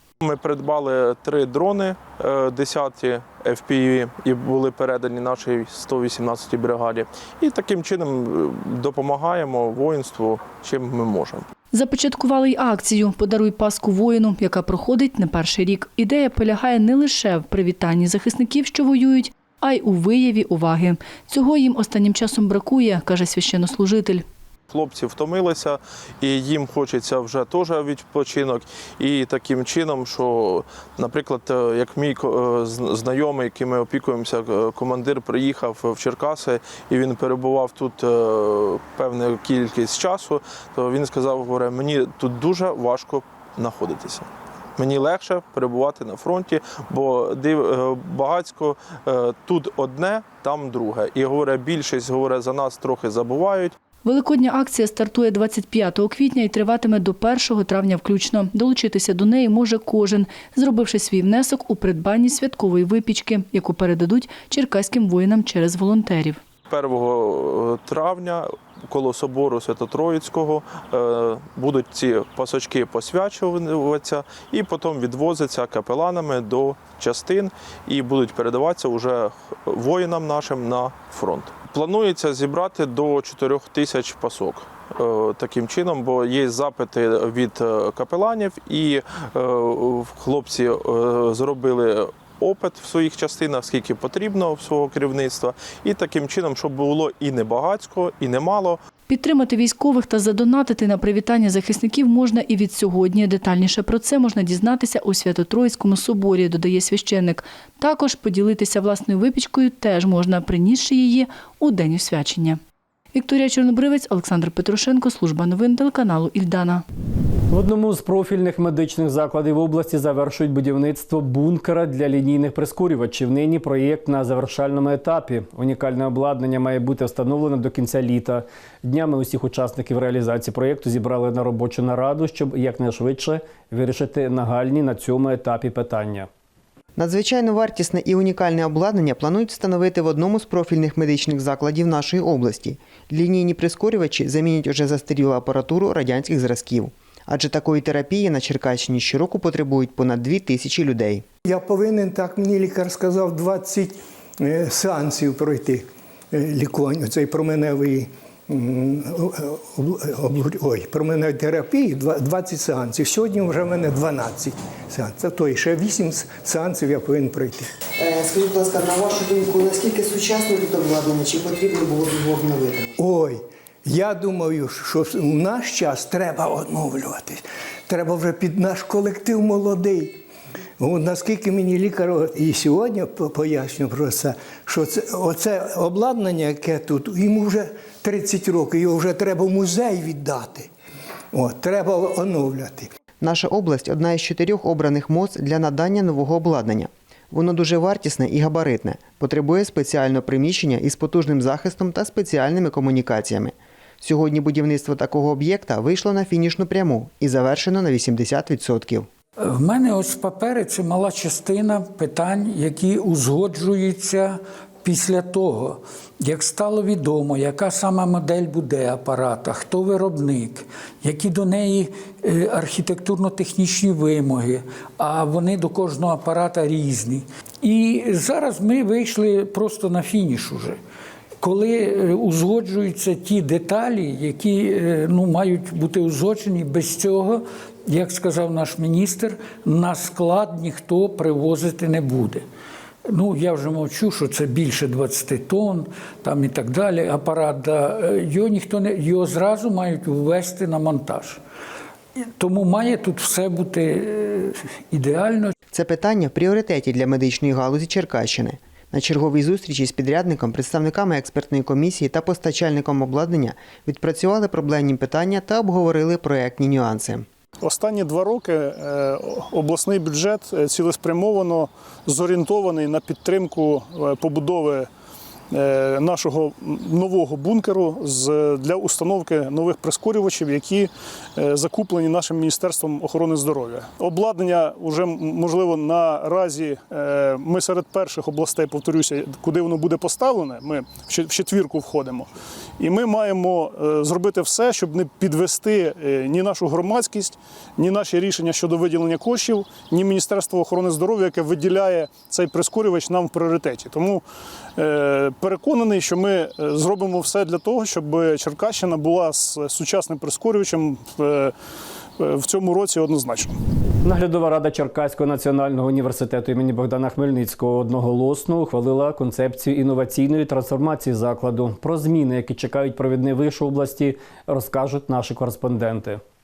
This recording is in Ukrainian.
Ми придбали три дрони, е, 10 FPV, і були передані нашій 118-й бригаді. І таким чином е, допомагаємо воїнству, чим ми можемо. Започаткували й акцію Подаруй паску воїну, яка проходить не перший рік. Ідея полягає не лише в привітанні захисників, що воюють, а й у вияві уваги. Цього їм останнім часом бракує, каже священнослужитель. Хлопці втомилися, і їм хочеться вже теж відпочинок. І таким чином, що, наприклад, е, як мій е, знайомий, яким ми опікуємося, е, командир приїхав в Черкаси і він перебував тут певну кількість часу, то він сказав: говорить, мені тут дуже важко знаходитися. Мені легше перебувати на фронті, бо багацько тут одне, там друге. І говорить, більшість говорить, за нас трохи забувають. Великодня акція стартує 25 квітня і триватиме до 1 травня включно. Долучитися до неї може кожен, зробивши свій внесок у придбанні святкової випічки, яку передадуть черкаським воїнам через волонтерів. 1 травня коло собору Свято-Троїцького е, будуть ці пасочки посвячуватися і потім відвозяться капеланами до частин і будуть передаватися уже воїнам нашим на фронт. Планується зібрати до 4 тисяч пасок. е, Таким чином, бо є запити від е, капеланів, і хлопці зробили опит в своїх частинах, скільки потрібно в свого керівництва, і таким чином, щоб було і не багацько, і не мало. Підтримати військових та задонатити на привітання захисників можна і від сьогодні. Детальніше про це можна дізнатися у Свято-Троїцькому соборі, додає священник. Також поділитися власною випічкою теж можна, принісши її у день освячення. Вікторія Чорнобривець, Олександр Петрушенко, служба новин телеканалу Ільдана. В одному з профільних медичних закладів області завершують будівництво бункера для лінійних прискорювачів. Нині проєкт на завершальному етапі. Унікальне обладнання має бути встановлено до кінця літа. Днями усіх учасників реалізації проєкту зібрали на робочу нараду, щоб якнайшвидше вирішити нагальні на цьому етапі питання. Надзвичайно вартісне і унікальне обладнання планують встановити в одному з профільних медичних закладів нашої області. Лінійні прискорювачі замінять уже застарілу апаратуру радянських зразків. Адже такої терапії на Черкащині щороку потребують понад дві тисячі людей. Я повинен, так мені лікар сказав, 20 е, сеансів пройти е, лікування, цей променевий ой, променевої терапії, два- 20 сеансів. Сьогодні вже в мене 12 сеансів. Тобто ще 8 сеансів я повинен пройти. Е, Скажіть, будь ласка, на вашу думку, наскільки сучасне тут обладнання, чи потрібно було б його обновити? Ой, я думаю, що в наш час треба оновлюватись. Треба вже під наш колектив молодий. От наскільки мені лікар і сьогодні по- пояснює про це, що це оце обладнання, яке тут, йому вже 30 років, його вже треба в музей віддати. От, треба оновляти. Наша область одна із чотирьох обраних МОЗ для надання нового обладнання. Воно дуже вартісне і габаритне, потребує спеціального приміщення із потужним захистом та спеціальними комунікаціями. Сьогодні будівництво такого об'єкта вийшло на фінішну пряму і завершено на 80%. В мене ось папери це мала частина питань, які узгоджуються після того, як стало відомо, яка сама модель буде апарата, хто виробник, які до неї е, архітектурно-технічні вимоги, а вони до кожного апарата різні. І зараз ми вийшли просто на фініш уже. Коли е, узгоджуються ті деталі, які е, ну, мають бути узгоджені, без цього, як сказав наш міністр, на склад ніхто привозити не буде. Ну, я вже мовчу, що це більше 20 тонн там і так далі. Апарат, да, його ніхто не його зразу мають ввести на монтаж. Тому має тут все бути е, ідеально. Це питання в пріоритеті для медичної галузі Черкащини. На черговій зустрічі з підрядником, представниками експертної комісії та постачальником обладнання відпрацювали проблемні питання та обговорили проектні нюанси. Останні два роки е, обласний бюджет е, цілеспрямовано зорієнтований на підтримку е, побудови нашого нового бункеру для установки нових прискорювачів, які е, закуплені нашим міністерством охорони здоров'я. Обладнання вже можливо наразі е, ми серед перших областей, повторюся, куди воно буде поставлене. Ми в четвірку входимо. І ми маємо е, зробити все, щоб не підвести е, ні нашу громадськість, ні наші рішення щодо виділення коштів, ні Міністерство охорони здоров'я, яке виділяє цей прискорювач нам в пріоритеті. Тому е, переконаний, що ми е, зробимо все для того, щоб Черкащина була з сучасним прискорювачем в, е, в цьому році однозначно. Наглядова рада Черкаського національного університету імені Богдана Хмельницького одноголосно ухвалила концепцію інноваційної трансформації закладу. Про зміни, які чекають провідний виш області, розкажуть наші кореспонденти.